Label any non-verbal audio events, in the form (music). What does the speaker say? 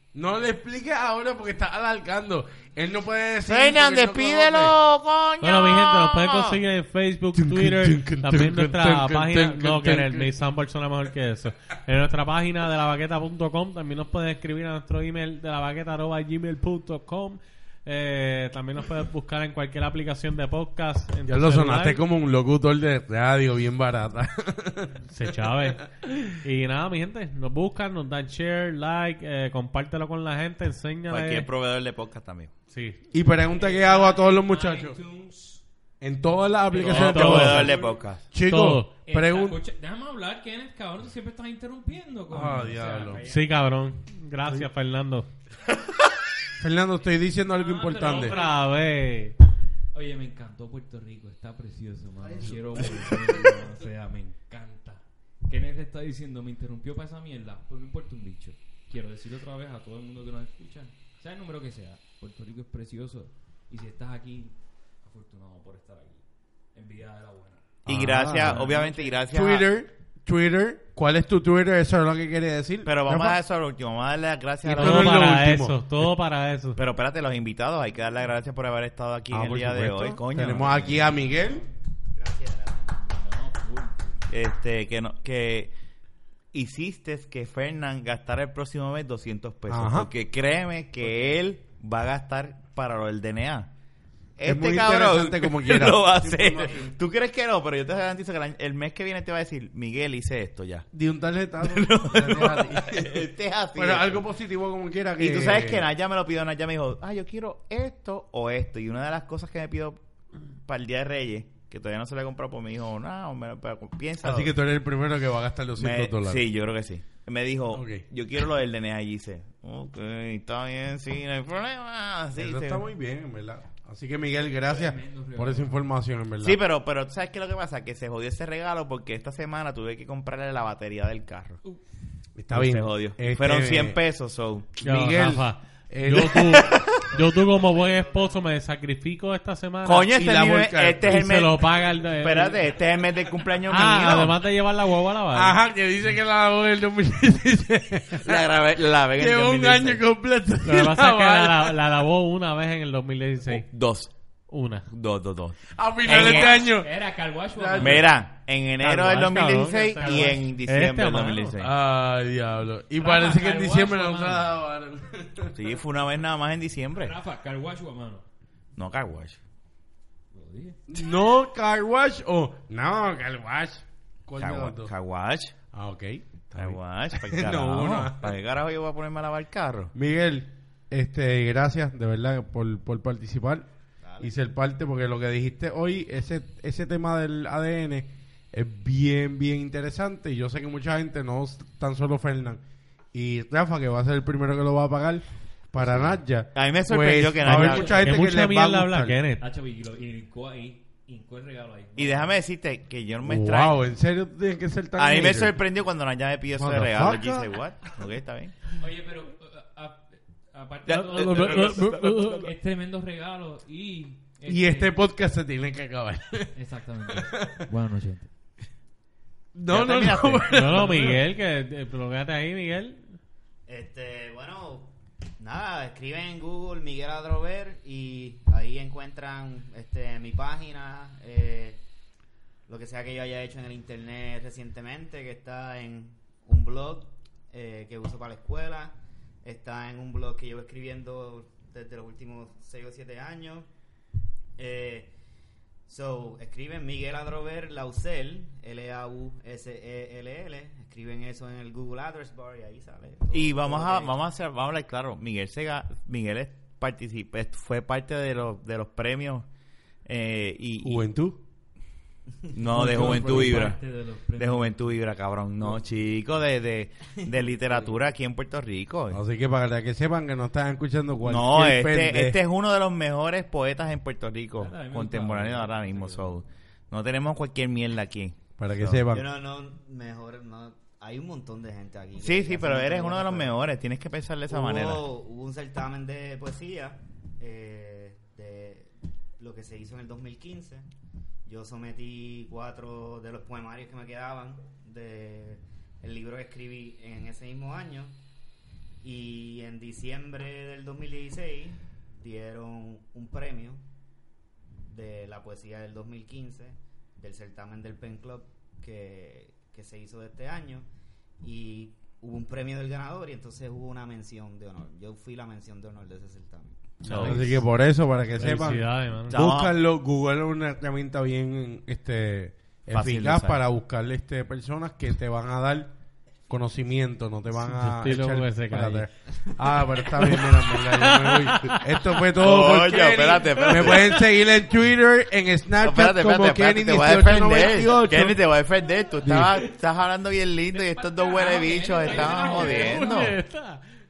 No le expliques ahora porque está alargando. Él no puede decir. Fernan, porque él no despídelo, coño. Bueno, mi gente, nos pueden conseguir en Facebook, Twitter, también nuestra página. No, que en el mi soundboard suena mejor que eso. En nuestra página de lavaqueta.com. También nos pueden escribir a nuestro email de lavaqueta.gmail.com. Eh, también nos pueden buscar en cualquier aplicación de podcast. en conoce. Ya tu lo celular. sonaste como un locutor de radio bien barata. (laughs) Se chave. Y nada, mi gente, nos buscan, nos dan share, like, eh, compártelo con la gente, enséñale. Cualquier proveedor de podcast también. Sí. y pregunta que hago a todos los muchachos. iTunes. En todas las aplicaciones Todo. de podcast. Proveedor de podcast. Chicos, Todo. Está- pregunta. escucha- Déjame hablar, Kenneth, cabrón. Tú siempre estás interrumpiendo. coño. Ah, O sea, diablo. calla. Sí, cabrón. Gracias, Fernando. Fernando, estoy diciendo algo importante. Otra vez. Oye, me encantó Puerto Rico, está precioso, mano. Quiero volver, mano. o sea, me encanta. ¿Qué te está diciendo? ¿Me interrumpió para esa mierda? Pues me importa un bicho. Quiero decir otra vez a todo el mundo que nos escucha, sea el número que sea, Puerto Rico es precioso. Y si estás aquí, afortunado por estar aquí. Envidia de la (laughs) buena. Y Ah. gracias, obviamente, gracias. a- Twitter, Twitter. ¿Cuál es tu Twitter? Eso es lo que quería decir. Pero vamos a Rafa. dar eso al último. Vamos a darle las gracias a Y los- todo Todo es lo para último. eso, todo para eso. Pero espérate, los invitados, hay que darle las gracias por haber estado aquí Ah, en el por día supuesto. de hoy, coño. Tenemos aquí a Miguel. este que no, que hiciste que Fernán gastara el próximo mes 200 pesos, Ajá. porque créeme que él va a gastar para lo del DNA. Es Este muy cabrón interesante como (laughs) quiera. lo va a hacer. Tú crees que no, pero yo te garantizo que el año- el mes que viene te va a decir, Miguel, hice esto ya. (laughs) De un (laughs) tarjetazo. (laughs) este es así. Pero algo positivo como quiera. Que... Y tú sabes Eh. que Naya me lo pidió, Naya me dijo, ah, yo quiero esto o esto. Y una de las cosas que me pidió para el Día de Reyes, que todavía no se le compró, pues me dijo, no, me, pero piensa. Así que tú eres el primero que va a gastar los 100 Me- dólares. Sí, yo creo que sí. Me dijo, Ok. yo quiero lo del DNA y dice, ok, está bien, sí, no hay problema. Sí, Eso sí. está muy bien, en verdad. Así que Miguel, gracias Tremendo regalo. por esa información, en verdad. Sí, pero, pero ¿tú ¿sabes qué es lo que pasa? Que se jodió ese regalo porque esta semana tuve que comprarle la batería del carro. Está bien. Se jodió. Este, Fueron 100 pesos, so. Ya, Miguel, Rafa, eh, yo, tú, yo tú como buen esposo me sacrifico esta semana. Coño, y este, la es mi mes- volcar. este es y el mes. se lo paga el... el- Espérate, este es el mes del cumpleaños mío. Ah, además de llevar la huevo a la barra. Ajá, que dice que la voz (laughs) del 2016 La grabé, la grabé en el lleva un 2016. año completo. Lo que pasa es que (laughs) la, vara. la- la lavó una vez en el 2016. Dos, Una. dos, dos, dos. A finales En- de año. Era Carwash Mira, en enero del Carwash, cabrón, 2016 este y Carwash. en diciembre Este, del mano. 2016. Ah. Ay, diablo. Y Rafa, parece que en Carwash, diciembre no (laughs) mano. se la daban. Sí, fue una vez nada más en diciembre. Rafa, Carwash mano. No, Carwash. Lo dije. No car wash o no car wash. ¿Cuál de los Carwa- dos? Carwash. Ah, ok. Ay, guach, ¿para qué (laughs) No, carajo? uno. ¿Para qué carajo yo voy a ponerme a lavar el carro? Miguel, este, gracias de verdad por, por participar y ser parte, porque lo que dijiste hoy, ese, ese tema del ADN es bien, bien interesante. Y yo sé que mucha gente, no s- tan solo Fernán y Rafa, que va a ser el primero que lo va a pagar para Nadia. A mí me sorprendió que va Pues, a haber Nadia- mucha gente que que mucha les va a mierda habla gustar. Kenneth. Ah, chavi, y lo- y lo- y y encuentra el regalo ahí. Y déjame decirte que yo no me extraño. Wow, en serio tiene que ser tan. A mí me hater? sorprendió cuando Naya me pidió ese Motherfucker. regalo. Yo dije, what? Ok, está bien. Oye, pero a- a- aparte Ya, eh, eh, es tremendo regalo y Y este podcast se tiene que acabar. este- (laughs) exactamente. Buenas noches. gente. No, no, terminaste? (laughs) no. No, no, Miguel, que eh, bloqueate ahí, Miguel. Este, bueno, nada, escriben en Google Miguel Adrover y ahí encuentran este, mi página, eh, lo que sea que yo haya hecho en el internet recientemente, que está en un blog eh, que uso para la escuela, está en un blog que llevo escribiendo desde los últimos 6 o 7 años. Eh, So, escriben Miguel Adrover Lausel, L-A-U-S-E-L-L, E escriben eso en el Google Address Bar y ahí sale. todo- Y vamos todo a, lo que- vamos a hacer, vamos a hablar claro. Miguel Sega, Miguel es- participó, es- fue parte de los, de los premios eh, y, y- Juventud. no de Juventud Fue Vibra. parte de los premios. De Juventud Vibra, cabrón. No, chico, de, de, (laughs) de literatura aquí en Puerto Rico. Así que para que sepan que no están escuchando cualquier No, este, pende- este es uno de los mejores poetas en Puerto Rico, Ah, a mí me contemporáneo gusta. ahora mismo. so, no tenemos cualquier mierda aquí. Para que So. sepan. Yo no, no, mejor, no, hay un montón de gente aquí. Sí, sí, pero eres uno de los mejores mejores. Tienes que pensar de esa Oh. hubo, manera. Hubo un certamen de poesía eh, de lo que se hizo en el 2015. Yo sometí cuatro de los poemarios que me quedaban de el libro que escribí en ese mismo año. Y en diciembre del 2016 dieron un premio de la poesía del 2015 del certamen del Pen Club que, que se hizo de este año y hubo un premio del ganador y entonces hubo una mención de honor. Yo fui la mención de honor de ese certamen. So, Así que por eso, para que sepan, Felicidades, mano. Chao. búscalo. Google es una herramienta bien este, Fácil de eficaz usar. para buscarle este, personas que te van a dar conocimiento, no te van a. Yo estoy loco que se Espérate. calle. Ah, pero está bien, mira, en verdad, yo me voy. Esto fue todo. por Coño, Kenny. espérate, espérate. Me pueden seguir en Twitter, en No, Snapchat espérate, espérate, como espérate, te voy a defender. Kenny1898. Kenny, te voy a defender. Tú estabas, estás hablando bien lindo y estos dos huele bichos estaban jodiendo. Oye, está.